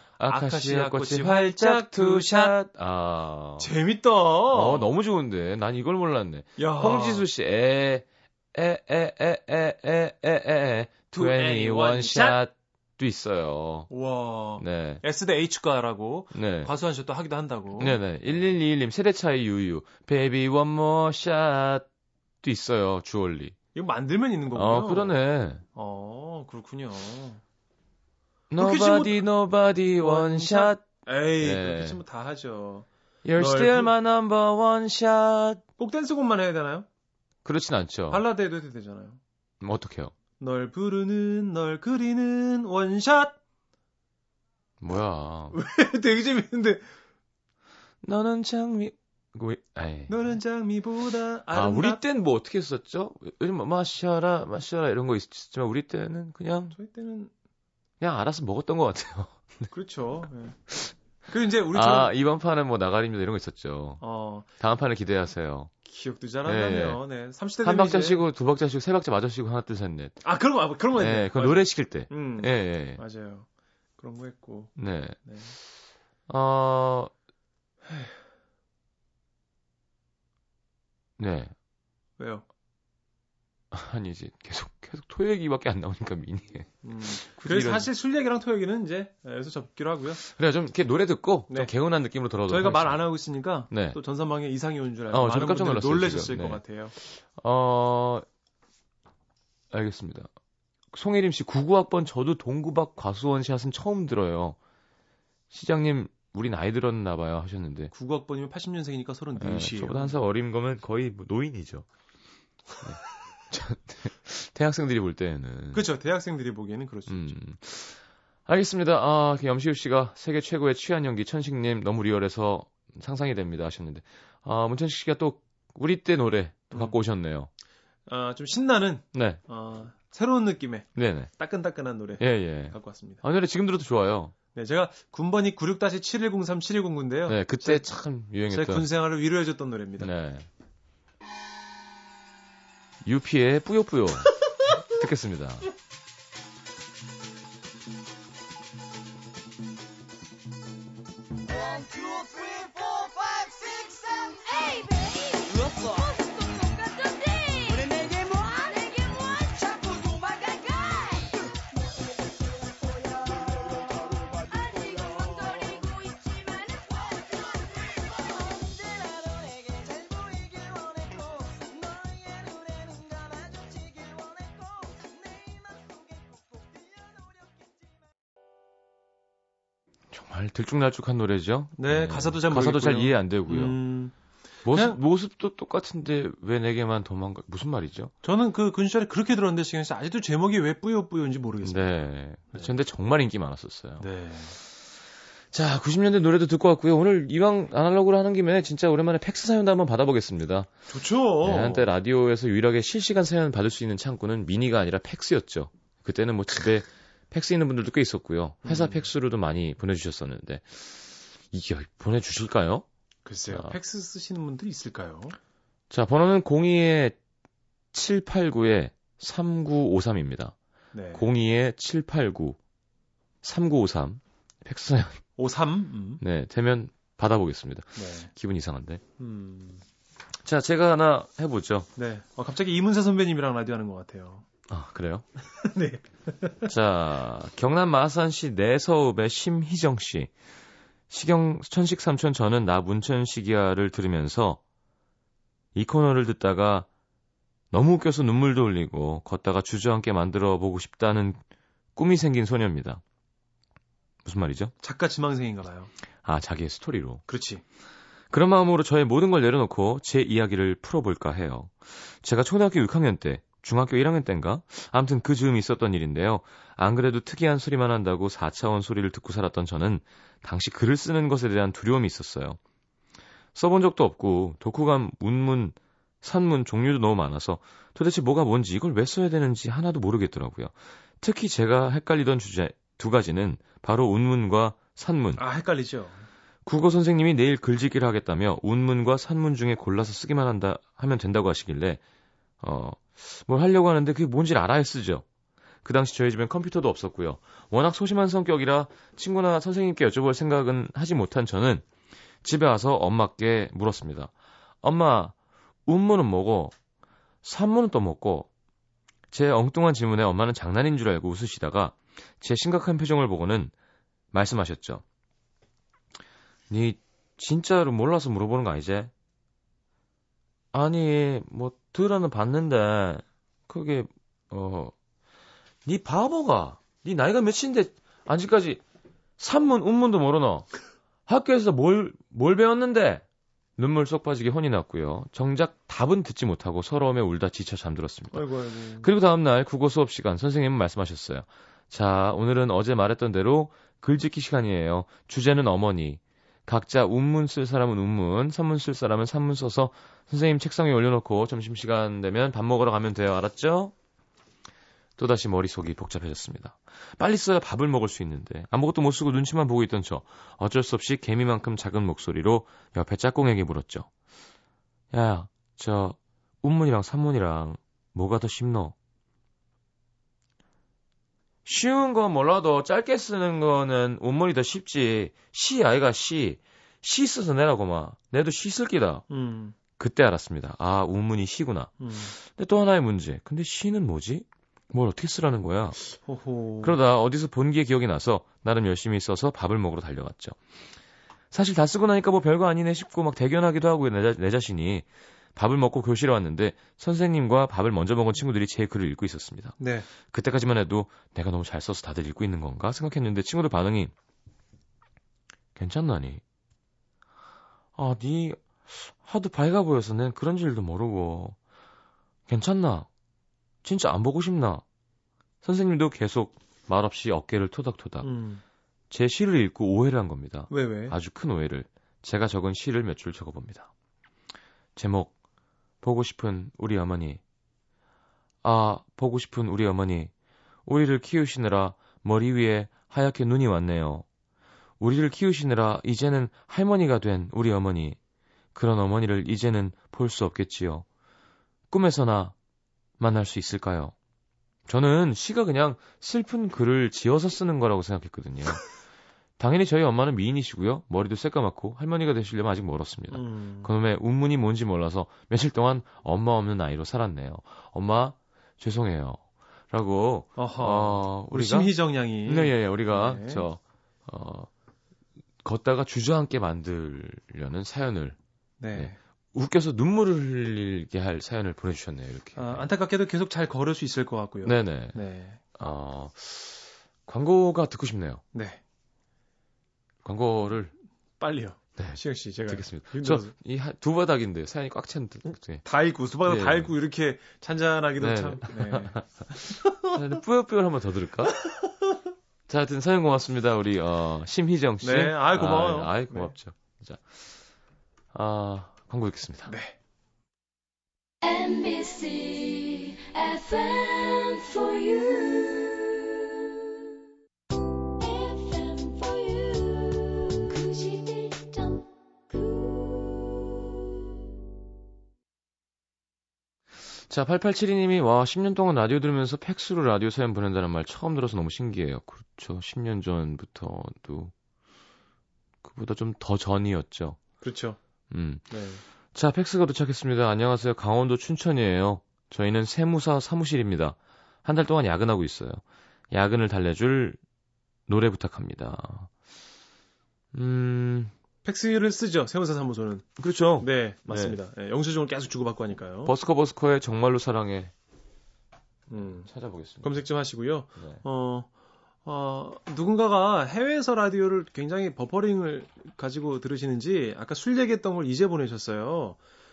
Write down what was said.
아카시아 꽃이 활짝 투샷. 아. 재밌다. 어, 너무 좋은데. 난 이걸 몰랐네. 야. 홍지수 씨, 에, 에, 에, 에, 에, 에, 에, 에, 21 샷. 있어요. 와. 네. S 대 H가라고 네. 과수한 샷도 하기도 한다고. 네 네. 1121님, 세대 차이 유유. 베이비 원 모어 샷도 있어요. 주얼리. 이거 만들면 있는 거군요. 어, 그러네. 어, 그렇군요. Nobody, nobody, one shot. 에이, 네. 그렇게 치면 다 하죠. You're 널 still 부- my number one shot. 꼭 댄스곡만 해야 되나요? 그렇진 않죠. 발라드 해도 해도 되잖아요. 음, 어떡해요? 널 부르는, 널 그리는 원샷. 뭐야. 되게 재밌는데. 너는 장미, 왜, 아이. 너는 장미보다 아, 아름답. 우리 땐 뭐 어떻게 했었죠? 요즘 뭐 마셔라, 마셔라 이런 거 있었지만 우리 때는 그냥, 저희 때는 그냥 알아서 먹었던 것 같아요. 그렇죠. 예. 그리고 이제 우리처럼 아, 이번 판은 뭐 나가리입니다 이런 거 있었죠. 어, 다음 판을 기대하세요. 기억도 잘안 나네요. 네. 30대 한 박자 쉬고 두 박자 쉬고 세 박자 맞아 쉬고 하나 둘셋 넷. 아, 그런 거, 아, 그런 거 예, 했네. 그. 노래 시킬 때. 음. 예, 예. 맞아요. 그런 거 했고. 네. 네. 어, 네. 왜요? 아니지. 계속, 계속 토 얘기밖에 안 나오니까 미니에. 음. 그래서 이런- 사실 술 얘기랑 토 얘기는 이제 여기서 접기로 하고요. 그래, 좀 이렇게 노래 듣고, 네. 좀 개운한 느낌으로 돌아오도록 저희가 말 안. 하고 있으니까 네. 또 전산방에 이상이 온 줄 알고 어, 저도 깜짝 놀랐어요, 놀라셨을 지금. 것 네. 같아요. 어, 알겠습니다. 송혜림 씨, 99학번 저도 동구박 과수원 샷은 처음 들어요. 시장님, 우리 나이 들었나 봐요 하셨는데. 9학번이면 80년생이니까 예, 34이에요. 저보다 한 살 어린 거면 거의 뭐 노인이죠. 네. 저, 대학생들이 볼 때는. 그렇죠. 대학생들이 보기에는 그럴 수 음. 있죠. 알겠습니다. 아, 그 염시우 씨가 세계 최고의 취한 연기 천식님 너무 리얼해서 상상이 됩니다 하셨는데. 아, 문천식 씨가 또 우리 때 노래 또 음. 갖고 오셨네요. 아, 좀 신나는 네. 어, 새로운 느낌의 네네. 따끈따끈한 노래 예, 예. 갖고 왔습니다. 아, 노래 지금 들어도 좋아요. 네, 제가 군번이 96-7103 7109인데요. 네, 그때 참제 유행했던. 군 생활을 위로해줬던 노래입니다. 네. 유피의 뿌요뿌요 듣겠습니다. 들쭉날쭉한 노래죠. 네, 가사도 잘 가사도 잘 모르겠고요. 이해 안 되고요. 음, 모습, 모습도 똑같은데 왜 내게만 도망가? 무슨 말이죠? 저는 그 군시절에 그렇게 들었는데 지금 아직도 제목이 왜 뿌요뿌요인지 모르겠어요. 네. 근데 정말 인기 많았었어요. 네. 자, 90년대 노래도 듣고 왔고요. 오늘 이왕 아날로그로 하는 김에 진짜 오랜만에 팩스 사연도 한번 받아보겠습니다. 좋죠. 네, 한때 라디오에서 유일하게 실시간 사연 받을 수 있는 창구는 미니가 아니라 팩스였죠. 그때는 뭐 집에 팩스 있는 분들도 꽤 있었고요. 회사 음. 팩스로도 많이 보내주셨었는데 이게 보내주실까요? 글쎄요. 자. 팩스 쓰시는 분들이 있을까요? 자, 번호는 02에 789에 3953입니다. 네. 02에 789 3953 팩스 사연 53. 음. 네 되면 받아보겠습니다. 네. 기분 이상한데. 음. 자, 제가 하나 해보죠. 네. 어, 갑자기 이문세 선배님이랑 라디오 하는 것 같아요. 아, 그래요? 네. 자, 경남 마산시 내서읍의 심희정 씨. 시경 천식 삼촌 저는 나 문천식이야를 들으면서 이 코너를 듣다가 너무 웃겨서 눈물도 흘리고 걷다가 주저앉게 만들어 보고 싶다는 꿈이 생긴 소녀입니다. 무슨 말이죠? 작가 지망생인가 봐요. 아, 자기의 스토리로. 그렇지. 그런 마음으로 저의 모든 걸 내려놓고 제 이야기를 풀어볼까 해요. 제가 초등학교 6학년 때, 중학교 1학년 때인가? 아무튼 그 즈음이 있었던 일인데요. 안 그래도 특이한 소리만 한다고 4차원 소리를 듣고 살았던 저는 당시 글을 쓰는 것에 대한 두려움이 있었어요. 써본 적도 없고 독후감, 문문, 산문 종류도 너무 많아서 도대체 뭐가 뭔지 이걸 왜 써야 되는지 하나도 모르겠더라고요. 특히 제가 헷갈리던 주제 두 가지는 바로 운문과 산문. 아, 헷갈리죠. 국어 선생님이 내일 글짓기를 하겠다며 운문과 산문 중에 골라서 쓰기만 한다 하면 된다고 하시길래 어, 뭘 하려고 하는데 그게 뭔지를 알아야 쓰죠. 그 당시 저희 집엔 컴퓨터도 없었고요. 워낙 소심한 성격이라 친구나 선생님께 여쭤볼 생각은 하지 못한 저는 집에 와서 엄마께 물었습니다. 엄마, 운문은 뭐고 산문은 또 뭐고 제 엉뚱한 질문에 엄마는 장난인 줄 알고 웃으시다가 제 심각한 표정을 보고는 말씀하셨죠. 니 진짜로 몰라서 물어보는 거 아니지? 아니, 뭐 들어는 봤는데 그게 어, 니 바보가 니 나이가 몇인데 아직까지 산문 운문도 모르노? 학교에서 뭘뭘 배웠는데? 눈물 쏙 빠지게 혼이 났고요. 정작 답은 듣지 못하고 서러움에 울다 지쳐 잠들었습니다. 아이고 아이고. 그리고 다음날 국어 수업 시간 선생님은 말씀하셨어요. 자, 오늘은 어제 말했던 대로 글짓기 시간이에요. 주제는 어머니. 각자 운문 쓸 사람은 운문, 산문 쓸 사람은 산문 써서 선생님 책상에 올려놓고 점심시간 되면 밥 먹으러 가면 돼요. 알았죠? 또다시 머릿속이 복잡해졌습니다. 빨리 써야 밥을 먹을 수 있는데 아무것도 못 쓰고 눈치만 보고 있던 저 어쩔 수 없이 개미만큼 작은 목소리로 옆에 짝꿍에게 물었죠. 야, 저 운문이랑 산문이랑 뭐가 더 쉽노? 쉬운 건 몰라도 짧게 쓰는 거는 운문이 더 쉽지. 시 아이가 시. 시 써서 내라고 마. 내도 시 쓸 기다. 음. 그때 알았습니다. 아, 운문이 시구나. 음. 근데 또 하나의 문제. 근데 시는 뭐지? 뭘 어떻게 쓰라는 거야? 호호. 그러다 어디서 본 게 기억이 나서 나름 열심히 써서 밥을 먹으러 달려갔죠. 사실 다 쓰고 나니까 뭐 별거 아니네 싶고 막 대견하기도 하고 내, 자, 내 자신이 밥을 먹고 교실에 왔는데 선생님과 밥을 먼저 먹은 친구들이 제 글을 읽고 있었습니다. 네. 그때까지만 해도 내가 너무 잘 써서 다들 읽고 있는 건가 생각했는데 친구들 반응이 괜찮나니? 아, 니 하도 밝아 보여서 난 그런 줄도 모르고 괜찮나? 진짜 안 보고 싶나? 선생님도 계속 말없이 어깨를 토닥토닥 음. 제 시를 읽고 오해를 한 겁니다. 왜 왜? 아주 큰 오해를 제가 적은 시를 몇 줄 적어봅니다. 제목 보고 싶은 우리 어머니 아 보고 싶은 우리 어머니 우리를 키우시느라 머리 위에 하얗게 눈이 왔네요. 우리를 키우시느라 이제는 할머니가 된 우리 어머니 그런 어머니를 이제는 볼 수 없겠지요. 꿈에서나 만날 수 있을까요? 저는 시가 그냥 슬픈 글을 지어서 쓰는 거라고 생각했거든요. 당연히 저희 엄마는 미인이시고요. 머리도 새까맣고 할머니가 되시려면 아직 멀었습니다. 음. 그놈의 운문이 뭔지 몰라서 며칠 동안 엄마 없는 아이로 살았네요. 엄마 죄송해요. 라고 어허. 어, 우리 심희정 양이. 네, 예, 예, 우리가 네. 저 어, 걷다가 주저앉게 만들려는 사연을 네. 네. 웃겨서 눈물을 흘리게 할 사연을 보내주셨네요. 이렇게. 아, 안타깝게도 계속 잘 걸을 수 있을 것 같고요. 네네. 네. 어, 광고가 듣고 싶네요. 네. 광고를 빨리요. 네, 시영 씨, 제가 듣겠습니다. 힘들어서. 저이두 바닥인데 사연이 꽉 찬 듯. 네. 다 읽고 수박을 네. 다 읽고 이렇게 찬찬하기도 네. 참. 네. 사연을 뿌요뿌요 한번 더 들을까? 자, 하여튼 사연 고맙습니다. 우리 어, 심희정 씨. 네, 아이, 고마워요. 아, 아이 네. 고맙죠. 자, 아 광고 읽겠습니다. 네. NBC FM for you. 자, 8872님이 와 10년 동안 라디오 들으면서 팩스로 라디오 사연 보낸다는 말 처음 들어서 너무 신기해요. 그렇죠. 10년 전부터도 그보다 좀 더 전이었죠. 그렇죠. 음. 네. 자, 팩스가 도착했습니다. 안녕하세요. 강원도 춘천이에요. 저희는 세무사 사무실입니다. 한 달 동안 야근하고 있어요. 야근을 달래줄 노래 부탁합니다. 음, 팩스를 쓰죠. 세무사 사무소는. 그렇죠. 네, 맞습니다. 네, 영수증을 계속 주고받고 하니까요. 버스커 버스커의 정말로 사랑해 음. 찾아보겠습니다. 검색 좀 하시고요. 네. 어, 어, 누군가가 해외에서 라디오를 굉장히 버퍼링을 가지고 들으시는지 아까 술 얘기했던 걸 이제 보내셨어요.